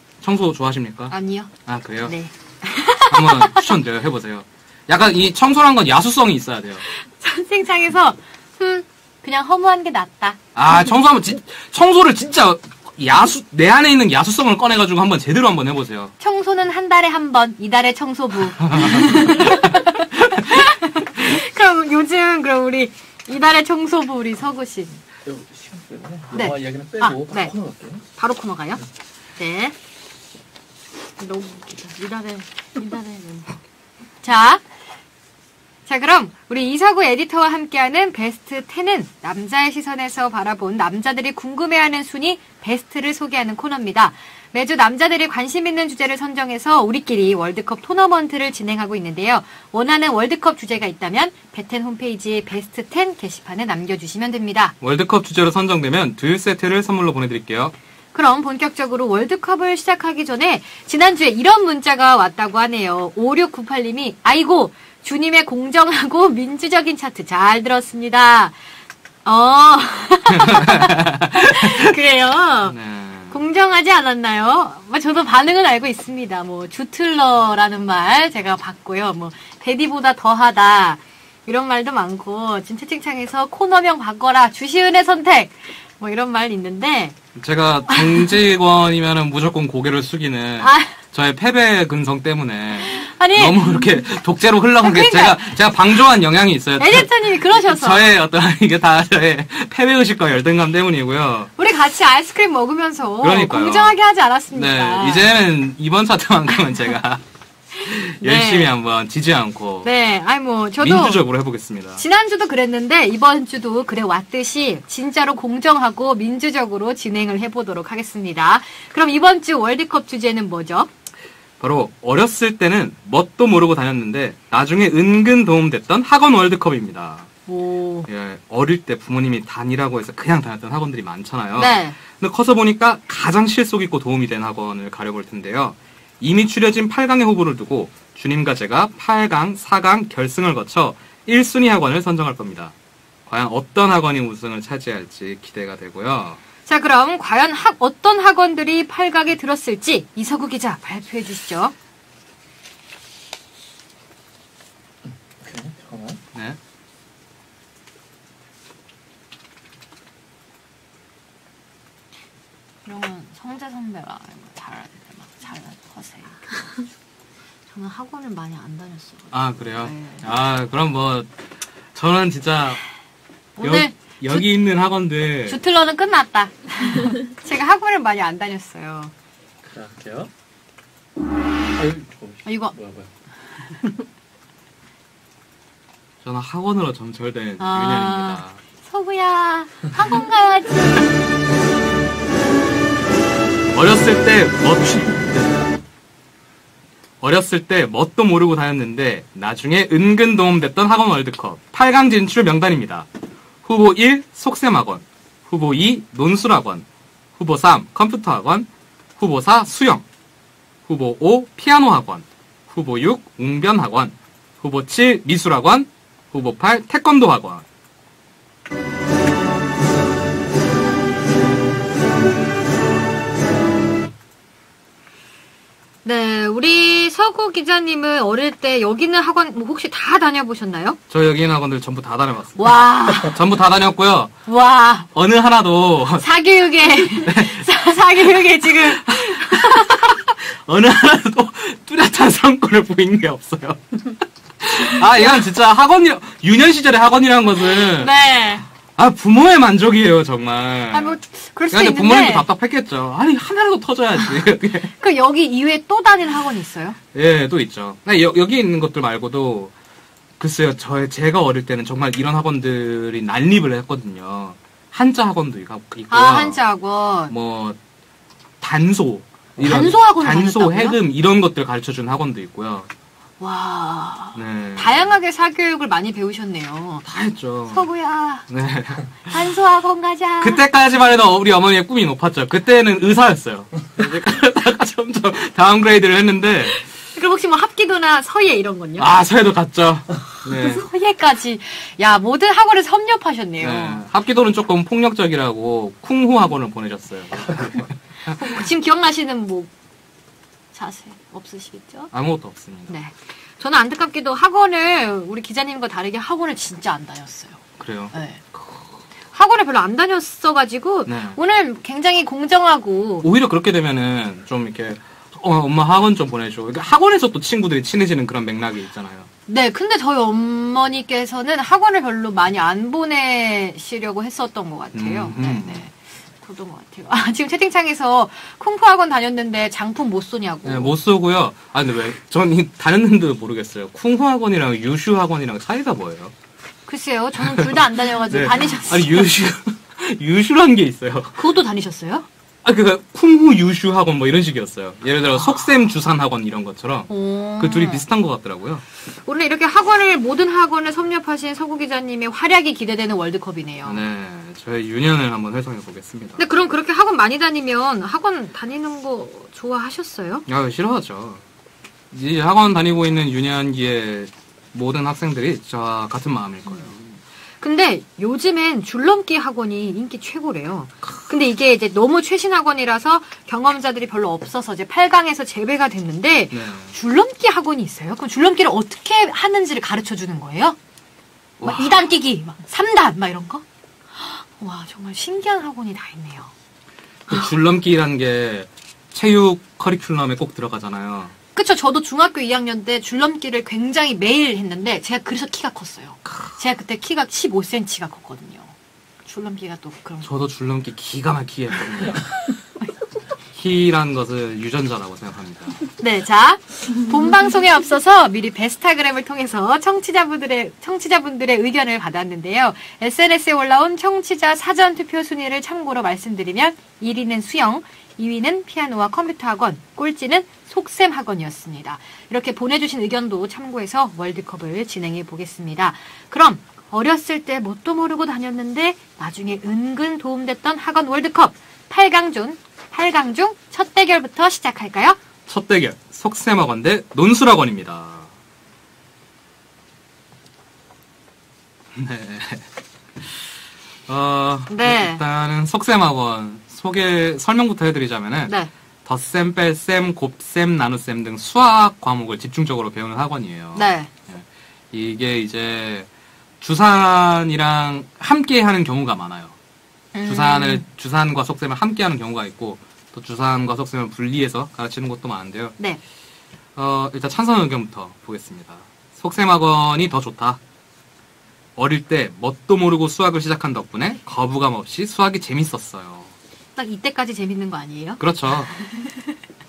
청소 좋아하십니까? 아니요. 아 그래요? 네. 한번 추천드려요 해보세요 약간 이 청소란 건 야수성이 있어야 돼요 선생창에서 흠 그냥 허무한 게 낫다. 아 청소하면 진, 청소를 진짜 야수 내 안에 있는 야수성을 꺼내가지고 한번 제대로 한번 해보세요. 청소는 한 달에 한 번, 이달에 청소부. 그럼 요즘 그럼 우리 이달에 청소부 우리 서구신 이거 시간 때문에 네. 영화 이야기는 빼고 아, 바로 네. 코너 갈게요. 바로 코너 가요? 네. 너무 웃기다. 이달에 이달에 자. 자, 그럼 우리 이서구 에디터와 함께하는 베스트 10은 남자의 시선에서 바라본 남자들이 궁금해하는 순위 베스트를 소개하는 코너입니다. 매주 남자들이 관심 있는 주제를 선정해서 우리끼리 월드컵 토너먼트를 진행하고 있는데요. 원하는 월드컵 주제가 있다면 베텐 홈페이지에 베스트 10 게시판에 남겨주시면 됩니다. 월드컵 주제로 선정되면 두유 세트를 선물로 보내드릴게요. 그럼 본격적으로 월드컵을 시작하기 전에 지난주에 이런 문자가 왔다고 하네요. 5698님이 아이고 주님의 공정하고 민주적인 차트 잘 들었습니다. 어 그래요. 네. 공정하지 않았나요? 뭐 저도 반응은 알고 있습니다. 뭐 주틀러라는 말 제가 봤고요. 뭐 베디보다 더하다 이런 말도 많고 지금 채팅창에서 코너명 바꿔라 주시은의 선택 뭐 이런 말 있는데 제가 정직원이면 무조건 고개를 숙이는 아 저의 패배 근성 때문에 아니 너무 이렇게 독재로 흘러간 게 그러니까. 제가 제가 방조한 영향이 있어요. 에디터님이 그러셔서 저의 어떤 이게 다 저의 패배 의식과 열등감 때문이고요. 우리 같이 아이스크림 먹으면서 그러니까요. 공정하게 하지 않았습니까? 네, 이제는 이번 차트만큼은 제가 네. 열심히 한번 지지 않고 네, 아니 뭐 저도 민주적으로 해보겠습니다. 지난주도 그랬는데 이번 주도 그래 왔듯이 진짜로 공정하고 민주적으로 진행을 해보도록 하겠습니다. 그럼 이번 주 월드컵 주제는 뭐죠? 바로 어렸을 때는 뭣도 모르고 다녔는데 나중에 은근 도움됐던 학원 월드컵입니다. 오, 예, 어릴 때 부모님이 다니라고 해서 그냥 다녔던 학원들이 많잖아요. 네, 근데 커서 보니까 가장 실속 있고 도움이 된 학원을 가려볼 텐데요. 이미 추려진 8강의 후보를 두고 주님과 제가 8강, 4강 결승을 거쳐 1순위 학원을 선정할 겁니다. 과연 어떤 학원이 우승을 차지할지 기대가 되고요. 자 그럼 과연 학, 어떤 학원들이 8강에 들었을지 이서구 기자 발표해 주시죠. 네. 이런 건 성재 선배가 뭐 잘할 때막 잘하세요. 저는 학원을 많이 안 다녔어요. 아, 그래요? 네. 아, 그럼 뭐, 저는 진짜, 오늘 여, 기 있는 학원들, 주틀러는 끝났다. 제가 학원을 많이 안 다녔어요. 어, 아, 이거 뭐야, 뭐야. 저는 학원으로 점철된 아. 유년입니다. 서구야 학원 가야지. 어렸을 때 멋, 어렸을 때 뭣도 모르고 다녔는데 나중에 은근 도움됐던 학원 월드컵 8강 진출 명단입니다. 후보 1 속셈학원, 후보 2 논술학원, 후보 3 컴퓨터학원, 후보 4 수영, 후보 5 피아노학원, 후보 6 웅변학원, 후보 7 미술학원, 후보 8 태권도학원. 네, 우리 서구 기자님은 어릴 때 여기 있는 학원 뭐 혹시 다 다녀보셨나요? 저 여기 있는 학원들 전부 다 다녀봤습니다. 와, 전부 다 다녔고요. 와, 어느 하나도 사교육에 사- 사교육에 지금 어느 하나도 뚜렷한 성과를 보이는 게 없어요. 아, 이건 진짜 학원이, 유년 시절의 학원이라는 것은, 네. 아, 부모의 만족이에요, 정말. 아, 뭐 그럴 수 근데 있는데 부모님도 답답했겠죠. 아니, 하나라도 터져야지. 그 여기 이외에 또 다니는 학원이 있어요? 예, 또 있죠. 네, 여, 여기 있는 것들 말고도, 글쎄요, 저, 제가 어릴 때는 정말 이런 학원들이 난립을 했거든요. 한자 학원도 있고. 아, 한자 학원. 뭐, 단소. 이런 단소 학원을 단소? 해금, 이런 것들 가르쳐 준 학원도 있고요. 와. 네. 다양하게 사교육을 많이 배우셨네요. 다 했죠. 서구야, 네. 한소학원 가자. 그때까지만 해도 우리 어머니의 꿈이 높았죠. 그때는 의사였어요. 이제 그러다가 점점 다운그레이드를 했는데 그럼 혹시 뭐 합기도나 서예 이런 건요? 아 서해도 갔죠. 네. 서예까지. 야, 모든 학원을 섭렵하셨네요. 네. 합기도는 조금 폭력적이라고 쿵후 학원을 보내셨어요. 지금 기억나시는 뭐 자세 없으시겠죠? 아무것도 없습니다. 네. 저는 안타깝게도 학원을 우리 기자님과 다르게 학원을 진짜 안 다녔어요. 그래요. 네. 학원을 별로 안 다녔어가지고 네. 오늘 굉장히 공정하고 오히려 그렇게 되면은 좀 이렇게 어, 엄마 학원 좀 보내줘. 그러니까 학원에서 또 친구들이 친해지는 그런 맥락이 있잖아요. 네, 근데 저희 어머니께서는 학원을 별로 많이 안 보내시려고 했었던 것 같아요. 음, 네, 음. 네. 그러던 것 같아요. 아, 지금 채팅창에서 쿵푸 학원 다녔는데 장품 못 쏘냐고. 네, 못 쏘고요. 아 근데 왜? 전 이- 다녔는데도 모르겠어요. 쿵후 학원이랑 유슈 학원이랑 차이가 뭐예요? 글쎄요, 저는 둘 다 안 다녀가지고 네. 다니셨어요. 아니 유슈 유슈란 게 있어요. 그것도 다니셨어요? 아 그니까 쿵후 유슈 학원 뭐 이런 식이었어요. 예를 들어 속셈 주산 학원 이런 것처럼 오. 그 둘이 비슷한 것 같더라고요. 오늘 이렇게 학원을 모든 학원을 섭렵하신 서구 기자님의 활약이 기대되는 월드컵이네요. 네, 저의 유년을 한번 회상해 보겠습니다. 근데 그럼 그렇게 학원 많이 다니면 학원 다니는 거 좋아하셨어요? 아 싫어하죠. 이 학원 다니고 있는 유년기의 모든 학생들이 저와 같은 마음일 거예요. 근데 요즘엔 줄넘기 학원이 인기 최고래요. 근데 이게 이제 너무 최신 학원이라서 경험자들이 별로 없어서 이제 8강에서 제외가 됐는데 네. 줄넘기 학원이 있어요? 그럼 줄넘기를 어떻게 하는지를 가르쳐 주는 거예요? 막 와. 2단 뛰기, 막 3단, 막 이런 거? 와, 정말 신기한 학원이 다 있네요. 그 줄넘기라는 게 체육 커리큘럼에 꼭 들어가잖아요. 그쵸, 저도 중학교 2학년 때 줄넘기를 굉장히 매일 했는데 제가 그래서 키가 컸어요. 제가 그때 키가 15cm가 컸거든요. 줄넘기가 또 그런 거. 저도 줄넘기 기가 막히게 했거든요. 키라는 것을 유전자라고 생각합니다. 네, 자, 본 방송에 앞서서 미리 베스타그램을 통해서 청취자분들의, 청취자분들의 의견을 받았는데요. SNS에 올라온 청취자 사전 투표 순위를 참고로 말씀드리면 1위는 수영, 2위는 피아노와 컴퓨터 학원, 꼴찌는 속셈 학원이었습니다. 이렇게 보내주신 의견도 참고해서 월드컵을 진행해 보겠습니다. 그럼 어렸을 때 뭣도 모르고 다녔는데 나중에 은근 도움됐던 학원 월드컵 8강 중 8강 중 첫 대결부터 시작할까요? 첫 대결 속셈 학원 대 논술 학원입니다. 네. 어, 네. 일단은 속셈 학원 소개 설명부터 해드리자면은 네. 덧셈, 뺄셈, 곱셈, 나눗셈 등 수학 과목을 집중적으로 배우는 학원이에요. 네. 이게 이제 주산이랑 함께 하는 경우가 많아요. 음. 주산을 주산과 속셈을 함께 하는 경우가 있고 또 주산과 속셈을 분리해서 가르치는 것도 많은데요. 네. 어, 일단 찬성 의견부터 보겠습니다. 속셈 학원이 더 좋다. 어릴 때 뭣도 모르고 수학을 시작한 덕분에 거부감 없이 수학이 재밌었어요. 딱 이때까지 재밌는 거 아니에요? 그렇죠.